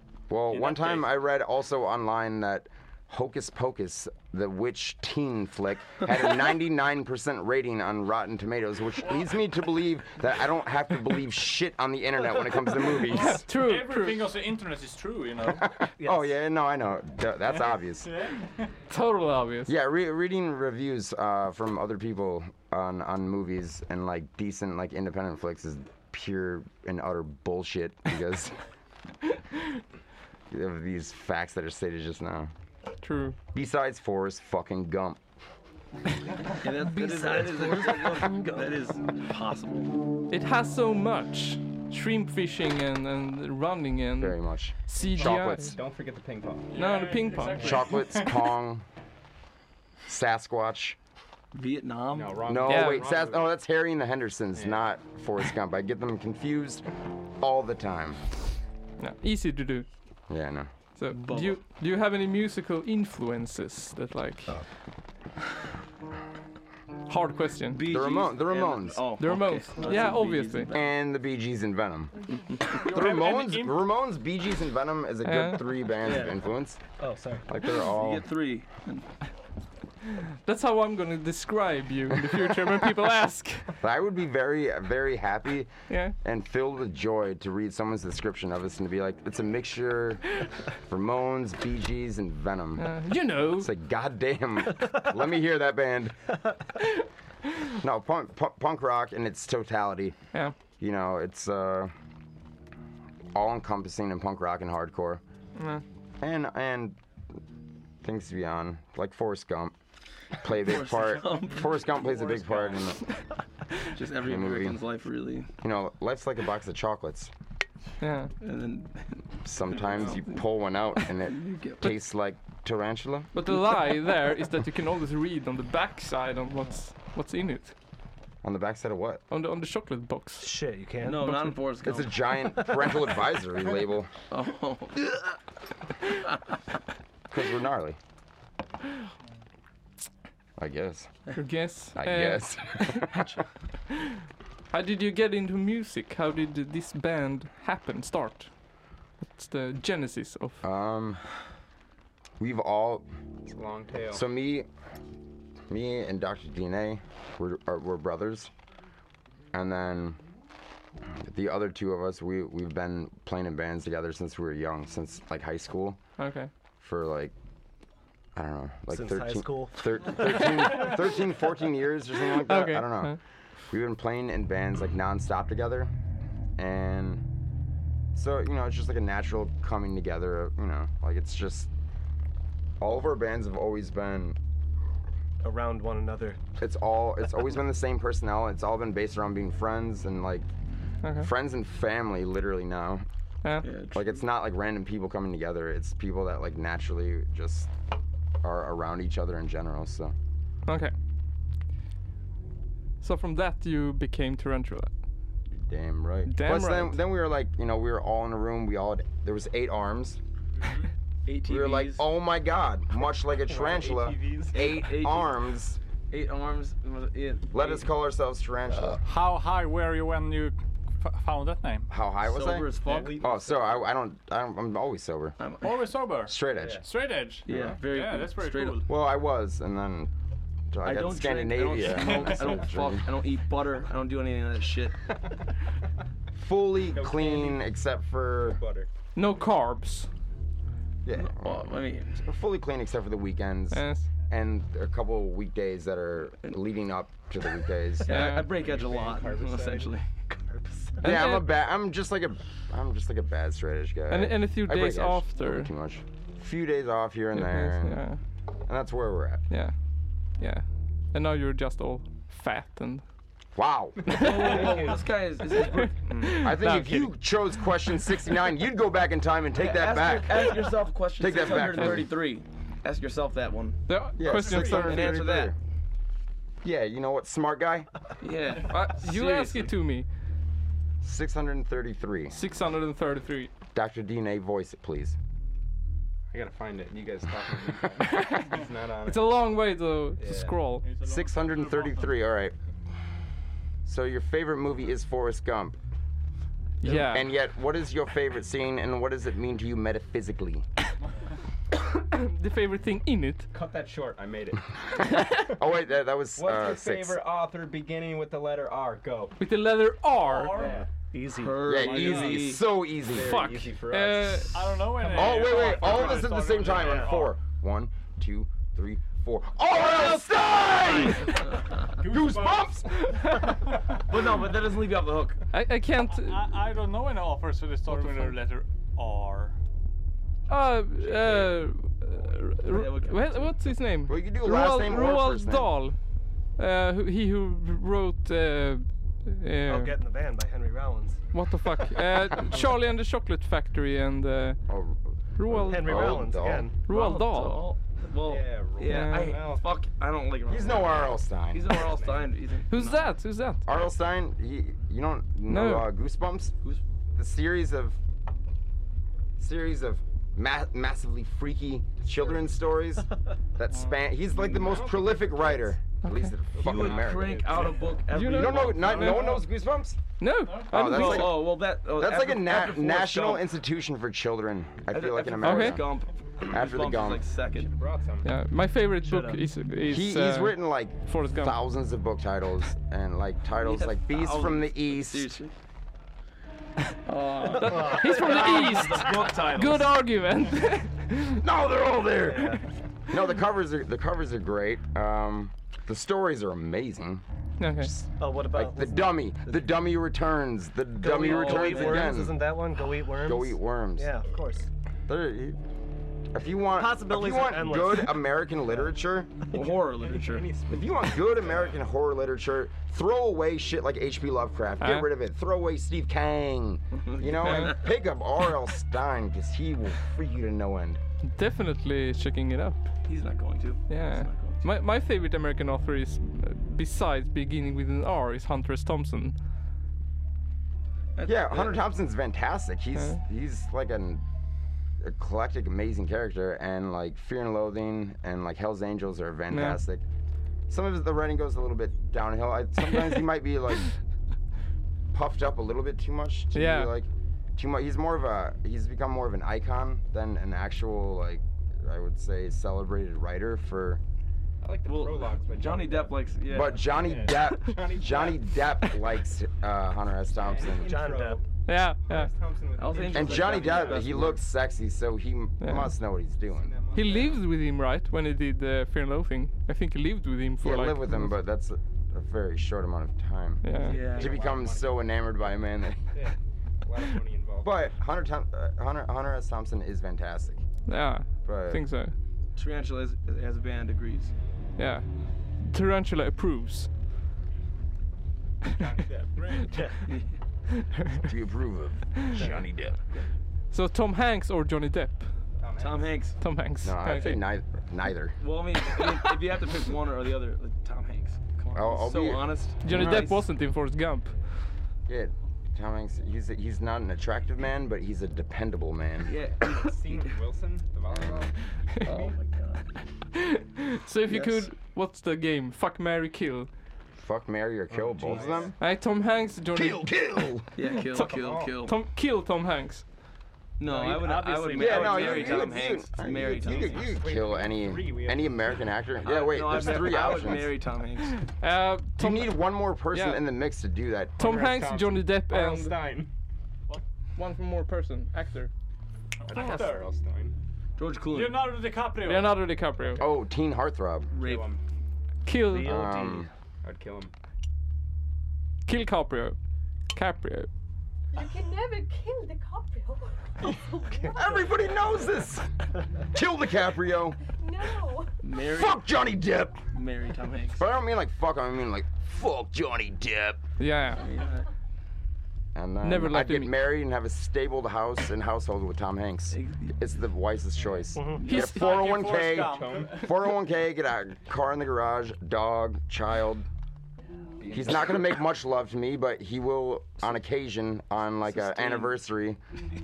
Well, In one that time case- I read also online that Hocus Pocus, the witch teen flick, had a 99% rating on Rotten Tomatoes, which leads me to believe that I don't have to believe shit on the internet when it comes to movies. True, Everything on the internet is true, you know. Oh yeah, no, I know. Th- That's obvious. total obvious. Yeah, re- reading reviews uh, from other people on on movies and like decent like independent flicks is pure and utter bullshit because of these facts that are stated just now. True. Besides Forrest fucking Gump. Yeah, that, that, is, that, is, that is possible. It has so much shrimp fishing and, and running and very much CGI. Chocolates. Don't forget the ping pong. No, the ping pong. Chocolates, Pong, Sasquatch. Vietnam. No, wrong- no Yeah. wait, wrong Sas- oh, that's Harry and the Hendersons, not Forrest Gump. I get them confused all the time. No, easy to do. Yeah, I know. So, do you do you have any musical influences that like? Oh. Hard question. The, Ramon- the Ramones. the Ramones. Yeah, obviously. And the Bee Gees and Venom. the Ramones, Ramones, Bee Gees and Venom is a good Yeah. three bands of Yeah. influence. Oh, sorry. Like they're all. You get three. That's how I'm gonna describe you in the future when people ask. I would be very, very happy Yeah. and filled with joy to read someone's description of us and to be like, it's a mixture Ramones, Bee Gees, and Venom. Uh, you know. It's like, goddamn, let me hear that band. No, punk, punk, punk rock in its totality. Yeah. You know, it's uh, all encompassing in punk rock and hardcore. Yeah. And, and things beyond, like Forrest Gump. Play a big part. Forrest Gump. Forrest Gump plays Forrest a big part in Gump. it. Just every The movie. American's life, really. You know, life's like a box of chocolates. Yeah. And then Sometimes you pull one out and it tastes like tarantula. But the lie there is that you can always read on the backside on what's what's in it. On the backside of what? On the on the chocolate box. Shit, you can't. No, not in Forrest It's a giant parental advisory label. Oh. Because we're gnarly. I guess. I guess. I eh, guess. how did you get into music? How did this band happen? Start. What's the genesis of? Um, we've all. It's a long tail. So me, me and Dr. DNA, we're, are, we're brothers, and then the other two of us, we we've been playing in bands together since we were young, since like high school. Okay. For like. I don't know, like Since high 13, school. thir- 13, 13, 14 years or something like that. Okay, I don't know. huh. We've been playing in bands like nonstop together, and so you know, it's just like a natural coming together. Of, you know, like it's just all of our bands have always been around one another. It's all it's always been the same personnel. It's all been based around being friends and like Uh-huh. friends and family, literally now. Yeah. Like it's not like random people coming together. It's people that like naturally just are around each other in general. So Okay. So from that you became Tarantula. damn right. Damn Plus then, right. then we were like, you know, we were all in a room. We all had, there was eight arms. Eight We were like, TVs. oh my god, much like a tarantula, ATVs. eight Eight- arms. Eight arms. Yeah. Let us call ourselves tarantula. How high were you when you f- found that name? How high was I? Uh, Sober as fuck. Yeah. Oh, so I, I don't, I don't, I'm always sober. Always sober. Straight edge. Straight edge. Yeah, very. Yeah, that's pretty cool. Well, I was, and then so I, I got don't drink. I don't Scandinavia. smoke. I don't fuck. I don't eat butter. I don't do any of that shit. Fully clean except for butter. No carbs. Yeah. Well, I mean, fully clean except for the weekends and a couple of weekdays that are leading up to the weekdays. Yeah, I, I break edge a lot, essentially. Yeah, I'm a bad. I'm just like a. I'm just like a bad straight edge guy. And- and a few I break days edge a little after. Too much. Few days off here and Yeah, there. And, yeah. and that's where we're at. Yeah. Yeah. And now you're just all fat and. Wow. this guy is. Mm. is I think No, I'm if you chose question 69, you'd go back in time and take that ask back. your- ask yourself question Take that back. from me. 633. Ask yourself that one. The Yeah, question and answer that. 633. Yeah, you know what, smart guy? Yeah. Uh, you ask it to me. 633. 633. Dr. DNA, voice it, please. I gotta find it. You guys talk. it's not on It's it. a long way to, to scroll. 633, all right. So your favorite movie is Forrest Gump. Yeah. And yet, what is your favorite scene and what does it mean to you metaphysically? the favorite thing in it. Cut that short. I made it. oh, wait, that, that was What's uh, your six. favorite author beginning with the letter R? Go. With the letter R. Yeah. Easy. Yeah, easy. So easy. Very Fuck. easy for Uh, us. I don't know when. Oh, wait, wait. All of this us at the same time on four. One, two, three, four. Oh! Einstein! Goosebumps! But no, but that doesn't leave you off the hook. I, I can't. I, I don't know any offers for the start with the letter R. Uh, uh, What, what's his name? Well, you can do Roald, last name or first Roald name. Dahl. Uh, who, he who wrote. Uh, uh, Oh, Get in the Van by Henry Rollins. What the fuck? Uh, Charlie and the Chocolate Factory and. Uh, Oh, Roald Henry Rollins again. Roald Dahl. Well, yeah, Yeah. I, fuck, I don't like. He's no R.L. Stine. He's no R.L. Stein. He's a- Who's that? Who's that? R.L. Stein, he, you don't know No. uh, Goosebumps? The series of series of ma- massively freaky children's stories that span. He's like the most prolific writer. At least in fucking would America. crank out a book every. You don't know? Not, no one knows Goosebumps? I No. don't that's think like- so. oh well, that. Oh, That's after, like a na- after Forrest national Gump, institution for children. I After- feel like after in Forrest America. Gump, After the Goosebumps is gum. like second. Yeah, my favorite book up. is. is he, uh, he's written like Forrest Gump. thousands of book titles and like titles Yeah, like Beast from the thousands. East. That- he's from the East. Oh, Good argument. no, they're all there. No, the covers are the covers are great. Um, the stories are amazing. Okay. Oh, what about Like the dummy, the dummy returns, the Go dummy Eat- Go returns Eat Worms? Isn't again. that one? Go Eat Worms? Go eat worms. Yeah, of course. There- you- if you want, Possibilities if you are want endless. good American literature, horror literature. If you want good American horror literature, throw away shit like H.P. Lovecraft. Get Uh-huh. rid of it. Throw away Steve Kang. You know, and pick up R.L. Stein because he will freak you to no end. Definitely checking it up. He's not going to. Yeah. My, my favorite American author is, uh, besides beginning with an R, is Hunter S. Thompson. Yeah, Hunter Thompson's fantastic. He's he's like an eclectic, amazing character, and like Fear and Loathing and like Hell's Angels are fantastic. Some of the writing goes a little bit downhill. I, sometimes he might be like puffed up a little bit too much. To be, Yeah. like too much. He's more of a he's become more of an icon than an actual like I would say celebrated writer for. I like the prologues, but Johnny Depp likes. Yeah. But Johnny Depp, Johnny, Depp likes uh, Hunter S. Thompson. John Depp. Yeah, yeah. And Johnny Depp, he looks sexy, so he m must know what he's doing. He lived with him, right? When he did uh, Fear and Loathing. I think he lived with him for Yeah, like. live with him, but that's a, a very short amount of time. Yeah. Yeah. To become so enamored by a man that. but Hunter, Tom, uh, Hunter, Hunter S. Thompson is fantastic. Yeah. But think so. Tarantula has, has a band agrees. Yeah. Tarantula approves. Do you approve of Johnny Depp? So Tom Hanks or Johnny Depp? Tom Hanks. Tom Hanks. No, I Okay. think neither. Neither. Well, I mean, I mean, if you have to pick one or the other, like Tom Hanks. Come on. I'll- he's I'll so be- honest. Johnny Nice. Depp wasn't in Forrest Gump. Yeah, Tom Hanks. He's a, he's not an attractive man, but he's a dependable man. Yeah. Scene with Wilson, the volleyball. Oh my god. So if you Yes. could, what's the game? Fuck, Mary kill. Fuck, marry, or kill both of them. Hey, Tom Hanks, Johnny. Kill, kill. Oh, Yeah, kill, Tom- kill, kill. Tom, kill Tom Hanks. Oh. No, I would. I would. yeah, I no, would you- marry you, Tom you, Hanks. You, marry you, Tom could- Hanks. you could kill any any American actor. I- Yeah, wait, no, I've there's never- three I would options. marry Tom Hanks. Uh, Tom, you need one more person yeah. in the mix to do that. Tom Hanks, Johnny Depp, Earl and Stein. one more person, actor. Earl Stein. George Clooney. Leonardo DiCaprio. Leonardo DiCaprio. Oh, teen heartthrob. Rape. Kill him. Kill, Um, I'd kill him. kill Caprio. Caprio. You can never kill the DiCaprio. everybody knows this. Kill DiCaprio. no. Marry. Fuck Johnny Depp. Marry Tom Hanks. But I don't mean like fuck. I mean like fuck Johnny Depp. Yeah. And then Never let I'd get him- married and have a stabled house and household with Tom Hanks. It's the wisest choice. Get oh He's- a Forrest Gump. 401k, 401k, get a car in the garage, dog, child. He's not gonna make much love to me, but he will, on occasion, on like an anniversary,